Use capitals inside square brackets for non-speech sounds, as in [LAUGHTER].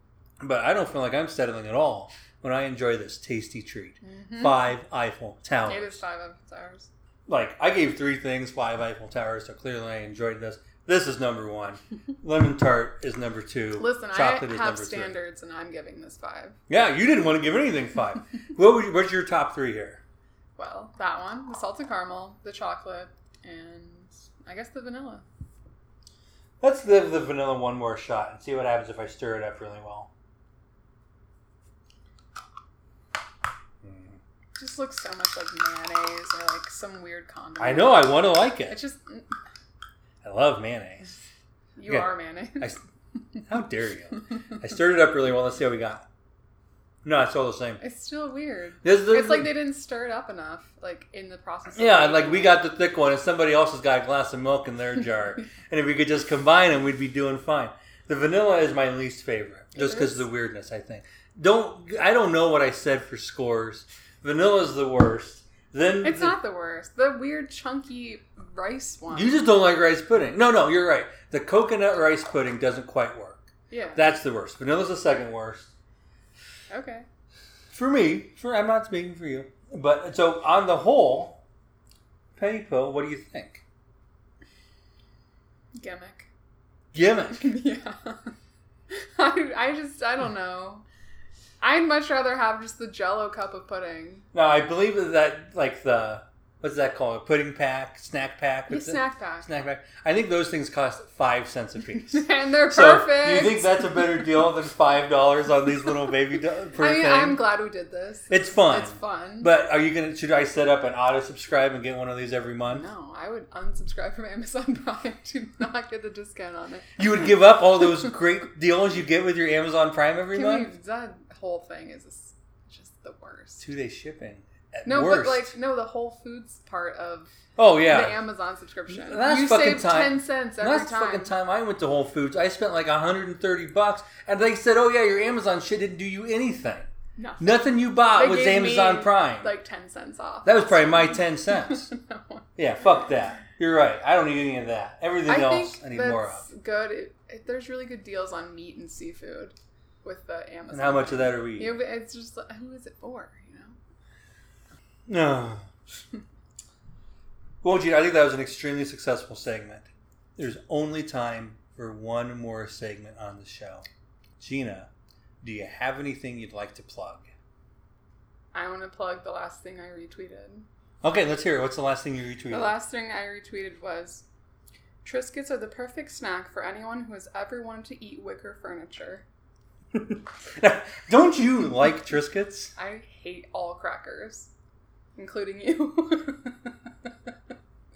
But I don't feel like I'm settling at all when I enjoy this tasty treat. Mhm. Five Eiffel Towers. It is five Eiffel Towers. Like, I gave three things five Eiffel Towers, so clearly I enjoyed this. This is number [LAUGHS] one. Lemon tart is number two. Listen, Chocolate I is have number three. standards, and I'm giving this five. Yeah, you didn't want to give anything [LAUGHS] five. what would you, what's your top three here? Well, that one, the salted caramel, the chocolate, and I guess the vanilla. Let's give the vanilla one more shot and see what happens if I stir it up really well. Just looks so much like mayonnaise or like some weird condiment. I know I want to like It's it. just mm, I love mayonnaise. you Okay. are mayonnaise. I s how dare you? I stirred it up really well. Let's see how we got. No, it's all the same. [LAUGHS] It's still weird. This- this- It's like they didn't stir it up enough, like in the process. of yeah, making like we it. got the thick one, and somebody else has got a glass of milk in their jar. [LAUGHS] and if we could just combine them, we'd be doing fine. The vanilla is my least favorite, just because of the weirdness. I think. Don't I don't know what I said for scores. Vanilla's the worst. Then It's the- not the worst. The weird chunky rice one. You just don't like rice pudding. No, no, you're right. The coconut rice pudding doesn't quite work. yeah. That's the worst. Vanilla's the second worst. okay. For me, for I'm not speaking for you. But so on the whole, Penny Pill, what do you think? Gimmick. Gimmick. [LAUGHS] yeah. I, I just I don't know. I'd much rather have just the Jello cup of pudding. Now I believe that, that like the what's that called? A pudding pack, snack pack, The what's it? snack pack. snack pack. I think those things cost five cents a piece. [LAUGHS] and they're So perfect. you think that's a better deal than five dollars on these little baby [LAUGHS] do- per I mean, thing? I'm glad we did this. it's fun. It's fun. But are you gonna? Should I set up an auto subscribe and get one of these every month? no, I would unsubscribe from Amazon [LAUGHS] Prime to not get the discount on it. You would give up all those great deals you get with your Amazon Prime every Can month. we, that whole thing is just- just the worst. Two day shipping. At No, worst. but like no, the Whole Foods part of oh the yeah. Amazon subscription. Last you fucking save time- ten cents every Last time. fucking time I went to Whole Foods, I spent like 130 bucks, and they said, "Oh yeah, your Amazon shit didn't do you anything. No, Nothing you bought They was gave me, Amazon Prime. Like ten cents off. that was probably [LAUGHS] my 10 cents. No. yeah, fuck that. You're right. I don't need any of that. Everything I else, think I need that's more of. good. It, it- there's really good deals on meat and seafood with the Amazon. And how much of that are we? eating? You know, but it's just like, who is it for? You know. No. Ah. well, Gina, I think that was an extremely successful segment. There's only time for one more segment on the show. Gina, do you have anything you'd like to plug? I want to plug the last thing I retweeted. Okay, let's hear it. What's the last thing you retweeted? The last thing I retweeted was Triscuits are the perfect snack for anyone who has ever wanted to eat wicker furniture. [LAUGHS] Don't you like Triscuits? I hate all crackers, including you.